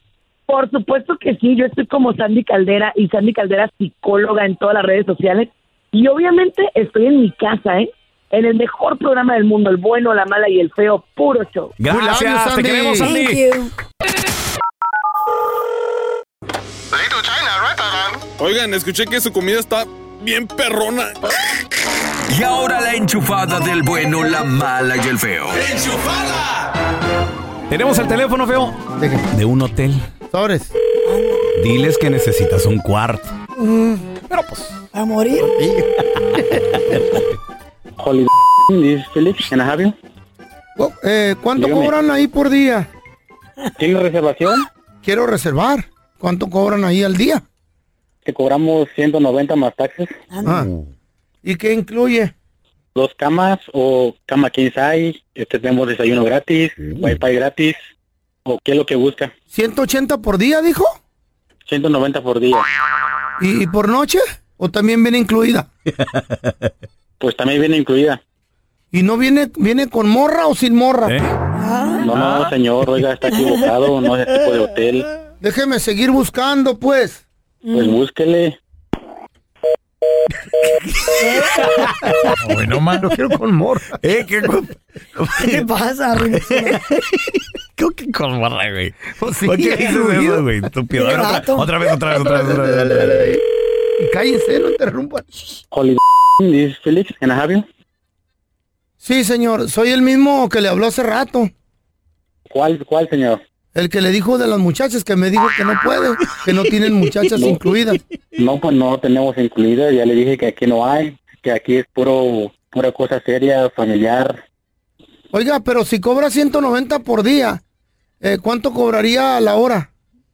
Por supuesto que sí, yo estoy como Sandy Caldera y Sandy Caldera psicóloga en todas las redes sociales y obviamente estoy en mi casa, ¿eh? En el mejor programa del mundo, el bueno, la mala y el feo, puro show. Gracias, te queremos, Sandy. Oigan, escuché que su comida está bien perrona. Y ahora la enchufada del bueno, la mala y el feo. Tenemos el teléfono, feo. De un hotel. Sobres. Diles que necesitas un cuarto. Pero pues. A morir. Holy this is Philip. Can I have you? Oh, eh, ¿Cuánto Dígame. cobran ahí por día? ¿Tiene reservación? Quiero reservar. ¿Cuánto cobran ahí al día? Te cobramos 190 más taxes. Ah. ¿Y qué incluye? Dos camas o cama king size. Este, tenemos desayuno gratis, wifi gratis. ¿O qué es lo que busca? ¿180 por día, dijo? 190 por día. ¿Y, y por noche? ¿O también viene incluida? Pues también viene incluida. ¿Y no viene viene con morra o sin ¿Eh? morra? No, no, señor, oiga, está equivocado. No es el tipo de hotel. Déjeme seguir buscando, pues. Pues búsquele. Bueno, mano, quiero con morra. Eh, ¿Qué te pasa, Ringo? ¿Qué que con morra, güey? sí, ¿Por qué es dices ruido. eso, güey? Estúpido. A ver, Rato. Otra, otra vez, otra vez, otra vez. Otra vez. Dale, dale, dale. Y cállense, no interrumpan. Holy this is Philip. Can I have you? Sí, señor, soy el mismo que le habló hace rato. ¿Cuál, cuál, señor? El que le dijo de las muchachas, que me dijo que no puede, que no tienen muchachas No. incluidas. No, pues no tenemos incluida. Ya le dije que aquí no hay, que aquí es puro, pura cosa seria, familiar. Oiga, pero si cobra 190 por día, eh, ¿cuánto cobraría a la hora?